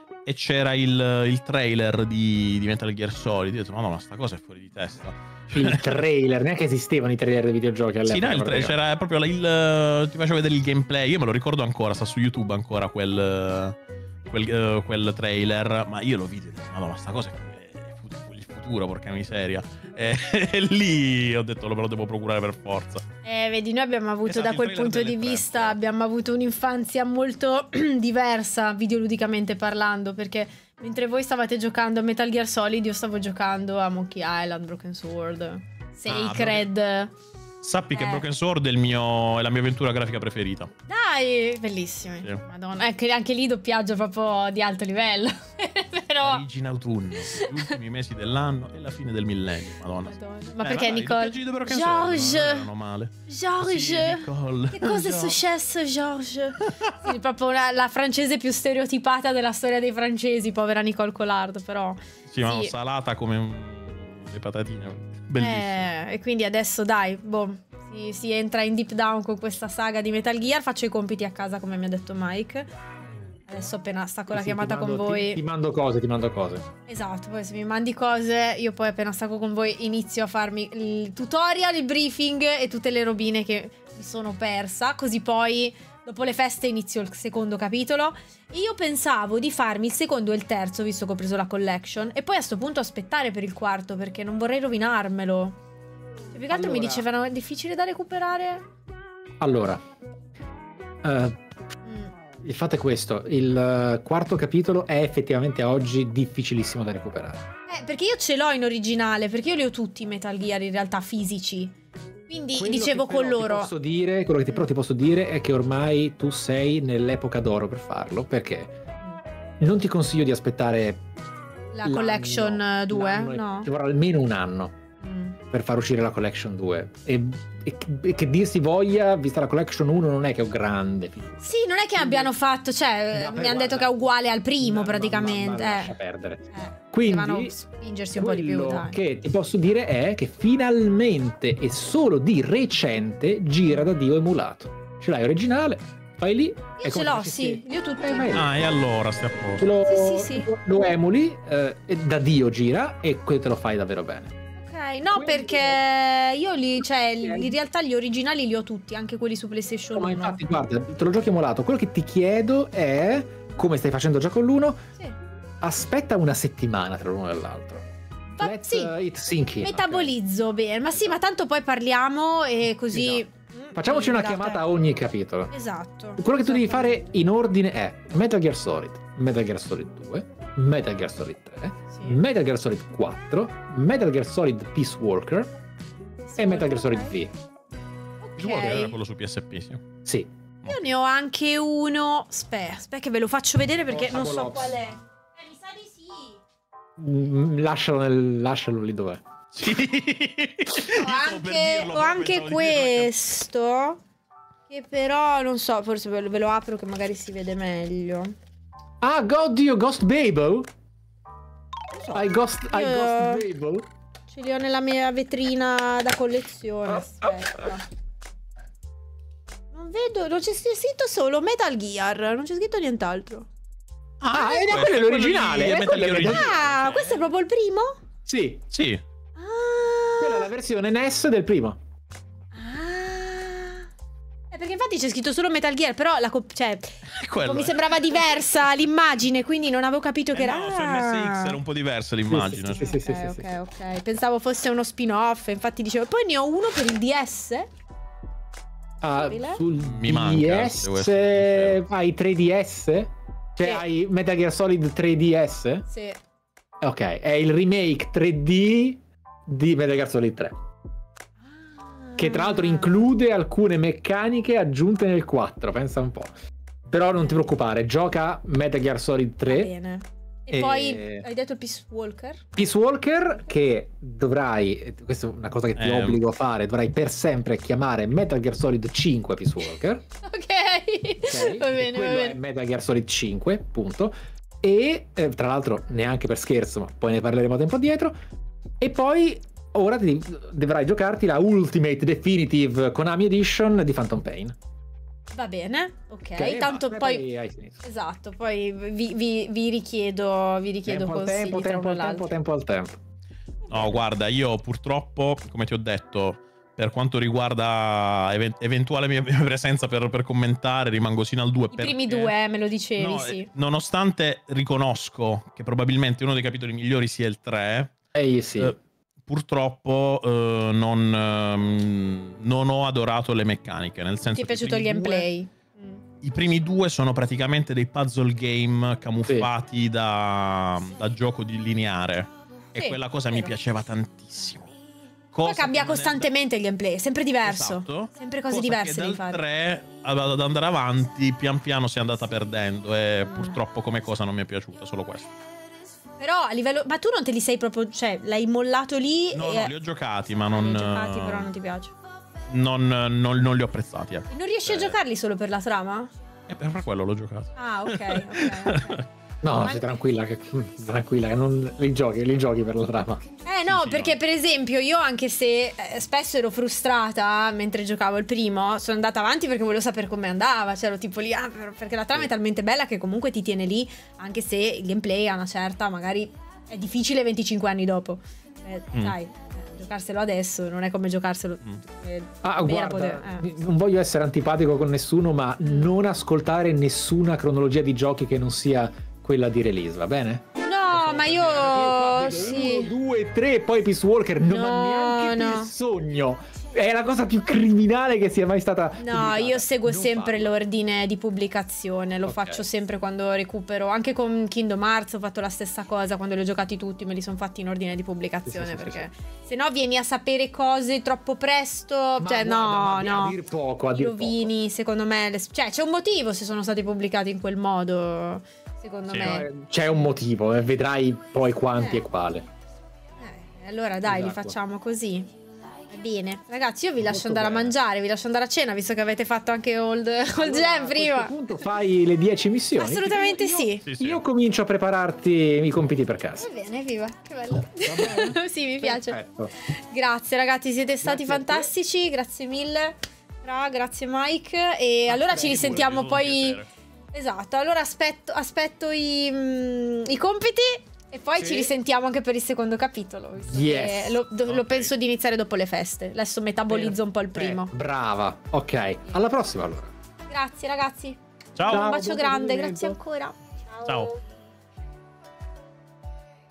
e c'era il, il trailer di, di Metal Gear Solid. Io ho detto, ma sta cosa è fuori di testa. il trailer, neanche esistevano i trailer dei videogiochi all'epoca. Sì, no, il tra- c'era proprio il. Ti faceva vedere il gameplay. Io me lo ricordo ancora, sta su YouTube ancora quel. quel, eh, quel trailer. Ma io lo vidi e ho detto, Madonna, sta cosa è è futuro, porca miseria. E, e lì ho detto, lo lo devo procurare per forza. Eh, vedi, noi abbiamo avuto Esatto, da quel punto di tre, vista, sì. abbiamo avuto un'infanzia molto diversa videoludicamente parlando, perché mentre voi stavate giocando a Metal Gear Solid, io stavo giocando a Monkey Island, Broken Sword, Sacred. Sappi che Eh. Broken Sword è, il mio- è la mia avventura grafica preferita. Dai, dai, bellissimi. Sì. Madonna, anche, anche lì doppiaggio proprio di alto livello. Però... Parigi in autunno, gli ultimi mesi dell'anno e la fine del millennio, madonna. Madonna. Ma Eh, perché vai, Nicole? i doppiaggi di Broken Sword George. non erano male. George. Sì, Nicole. Che cosa è successo, George? Sì, proprio una- la francese più stereotipata della storia dei francesi, povera Nicole Collard, però. Sì, ma Sì. salata come un... le patatine. Bellissimo. Eh, e quindi adesso dai, boh, si, si entra in deep down con questa saga di Metal Gear. Faccio i compiti a casa, come mi ha detto Mike. Adesso appena stacco la Sì, chiamata ti mando- con voi. Ti, ti mando cose, ti mando cose. Esatto, poi se mi mandi cose, io poi appena stacco con voi inizio a farmi il tutorial, il briefing e tutte le robine che mi sono persa. Così poi, dopo le feste, inizio il secondo capitolo. Io pensavo di farmi il secondo e il terzo, visto che ho preso la collection. E poi a sto punto aspettare per il quarto, perché non vorrei rovinarmelo. E più che altro mi Allora- dicevano è difficile da recuperare. Allora, Mm. Il fatto è questo: il eh, quarto capitolo è effettivamente oggi difficilissimo da recuperare. Eh, perché io ce l'ho in originale, perché io li ho tutti i Metal Gear in realtà fisici. Quindi Quello dicevo con loro. Posso dire, quello che ti, però ti posso dire è che ormai tu sei nell'epoca d'oro per farlo. Perché non ti consiglio di aspettare La collection 2? l'anno e- No. Ci vorrà almeno un anno Mm. Per far uscire la collection 2. E, e che- e che dir si voglia, vista la collection 1, non è che è un grande film. Sì, non è che abbiano fatto, cioè, Vabbè, mi hanno detto che è uguale al primo Ma- praticamente. ma- ma lascia eh. perdere. Eh, Quindi, Devono spingersi un po' di più, Quello che ti posso dire è che finalmente e solo di recente gira da Dio emulato. Ce l'hai originale, fai lì. Io ce l'ho, sì, li ho tutti. Eh. Ah, e allora stai a posto. Lo, Sì, sì, sì. lo emuli, eh, da Dio gira e te lo fai davvero bene. No, Quindi- perché io li, cioè, in realtà gli originali li ho tutti, anche quelli su PlayStation Ma 1. infatti, guarda, te lo giochi emulato. Quello che ti chiedo è, come stai facendo già con l'uno, Sì. aspetta una settimana tra l'uno e l'altro. Ma Let sì, uh, in, metabolizzo bene. Ma sì, ma tanto poi parliamo e così... Esatto. Facciamoci una chiamata a ogni capitolo. Esatto. Quello che tu devi Esatto. fare in ordine è Metal Gear Solid, Metal Gear Solid 2, Metal Gear Solid 3, Sì. Metal Gear Solid 4, Metal Gear Solid Peace Walker Sì, e Metal Gear Solid. V. Ci vuole Ok. era quello su PSP, sì. Sì. Io ne ho anche uno. Aspetta, aspetta che ve lo faccio vedere perché Oh, non so qual è. Eh, mi sa di sì. Mm, Lascialo, nel- lascialo lì dov'è. Sì. Ho anche, ho anche questo. Che però non so, forse ve lo, ve lo apro che magari si vede meglio. Ah, oddio, Ghost Babel? So. Hai Ghost, Io- Ghost Babel? Ce li ho nella mia vetrina da collezione. Aspetta. Non vedo, non c'è scritto solo Metal Gear, non c'è scritto nient'altro. Ah, è ed è questo, quello quello l'originale, quello Gear l'originale. Ah, questo è proprio il primo? Sì, Sì. Ah. quella è la versione NES del primo. Perché infatti c'è scritto solo Metal Gear, però la cioè, quello. mi eh. sembrava diversa l'immagine, quindi non avevo capito che Eh era. no, su MSX era un po' diversa l'immagine. Sì, sì, sì, ok, sì, ok, ok. Pensavo fosse uno spin-off, infatti dicevo. Poi ne ho uno per il DS. Ah, sul Mi manca, DS hai 3DS? Cioè Sì. hai Metal Gear Solid 3DS? Sì. Ok, è il remake 3D di Metal Gear Solid 3. Che tra l'altro include alcune meccaniche aggiunte nel 4, pensa un po'. Però non ti preoccupare, gioca Metal Gear Solid Va 3. bene. E, E- poi hai detto Peace Walker? Peace Walker che dovrai, questa è una cosa che ti Eh. obbligo a fare, dovrai per sempre chiamare Metal Gear Solid 5 Peace Walker. Ok. ok? va bene, va quello è bene. Metal Gear Solid 5, punto. E eh, tra l'altro neanche per scherzo, ma poi ne parleremo tempo addietro. E poi ora ti, dovrai giocarti la Ultimate Definitive Konami Edition di Phantom Pain. Va bene, ok. Ok, Tanto basta, poi... Esatto, poi vi, vi- vi richiedo, vi richiedo Tempo al consigli tempo, tempo al tempo, tempo al tempo. No, guarda, io purtroppo, come ti ho detto, per quanto riguarda even- eventuale mia, mia presenza per, per commentare, rimango sino al 2. I primi due, eh, me lo dicevi, sì. Nonostante riconosco che probabilmente uno dei capitoli migliori sia il 3, Ehi sì. eh, purtroppo eh, non, ehm, non ho adorato le meccaniche. Nel senso Ti è piaciuto il due- gameplay? Mm. I primi due sono praticamente dei puzzle game camuffati da, da gioco di lineare. E Sì, quella cosa mi piaceva tantissimo. Cosa Poi cambia costantemente il gameplay, è sempre diverso. Esatto. Sempre cose Cosa diverse devi dal fare. 3 ad andare avanti pian piano si è andata perdendo e Ah. purtroppo come cosa non mi è piaciuta, solo questo. Però a livello. Ma tu non te li sei proprio. Cioè, l'hai mollato lì. No, e... no, li ho giocati, ma Ah, non, li hai giocati, però non ti piace. non, non- non li ho apprezzati. ecco. E non riesci a Eh, giocarli solo per la trama? E per quello l'ho giocato. Ah, ok, ok, ok. No, Ma- sei tranquilla, che, tranquilla, che non li giochi, li giochi per la trama. Eh no, sì, perché no. per esempio io anche se eh, spesso ero frustrata mentre giocavo il primo, sono andata avanti perché volevo sapere come andava, cioè ero tipo lì, ah, per- perché la trama è talmente bella che comunque ti tiene lì, anche se il gameplay a una certa, magari è difficile 25 anni dopo. Eh, Mm. Dai, eh, giocarselo adesso non è come giocarselo... Mm. eh, Ah, guarda, pote- eh. non voglio essere antipatico con nessuno, ma non ascoltare nessuna cronologia di giochi che non sia quella di release, va bene? No, ma io... Uno, Sì. due, tre, poi Peace Walker, non No, ha neanche no. per sogno. È la cosa più criminale che sia mai stata. No, pubblicata. io seguo Non sempre l'ordine di pubblicazione, lo Ok. faccio sempre quando recupero, anche con Kingdom Hearts ho fatto la stessa cosa, quando li ho giocati tutti me li sono fatti in ordine di pubblicazione Sì, sì, sì, perché se no vieni a sapere cose troppo presto, Ma cioè guarda, ma no, a no. dir poco, a dir rovini, secondo me, le- cioè c'è un motivo se sono stati pubblicati in quel modo, secondo Sì, me. Eh, C'è un motivo, e vedrai poi quanti Eh. e quale. Eh, allora dai, li Esatto. facciamo così. Bene, ragazzi, io vi lascio Molto andare bene. a mangiare, vi lascio andare a cena, visto che avete fatto anche Old, old Allora, Jam A prima. questo punto fai le 10 missioni. Assolutamente Io- sì. Sì. Io comincio a prepararti i compiti per casa. Va bene, viva, che bello. bene. sì, mi piace. Perfetto. Grazie ragazzi, siete stati Grazie fantastici, grazie mille. Ra, grazie Mike. E allora ci risentiamo poi... Esatto, allora aspetto, aspetto i, mm, i compiti e poi Sì. ci risentiamo anche per il secondo capitolo. Yes. Lo, do- lo Ok. penso di iniziare dopo le feste. Adesso metabolizzo un po' il primo. Eh, brava. Ok, alla prossima allora. Grazie ragazzi. Ciao. Ciao. un bacio buon grande, grazie ancora. Ciao.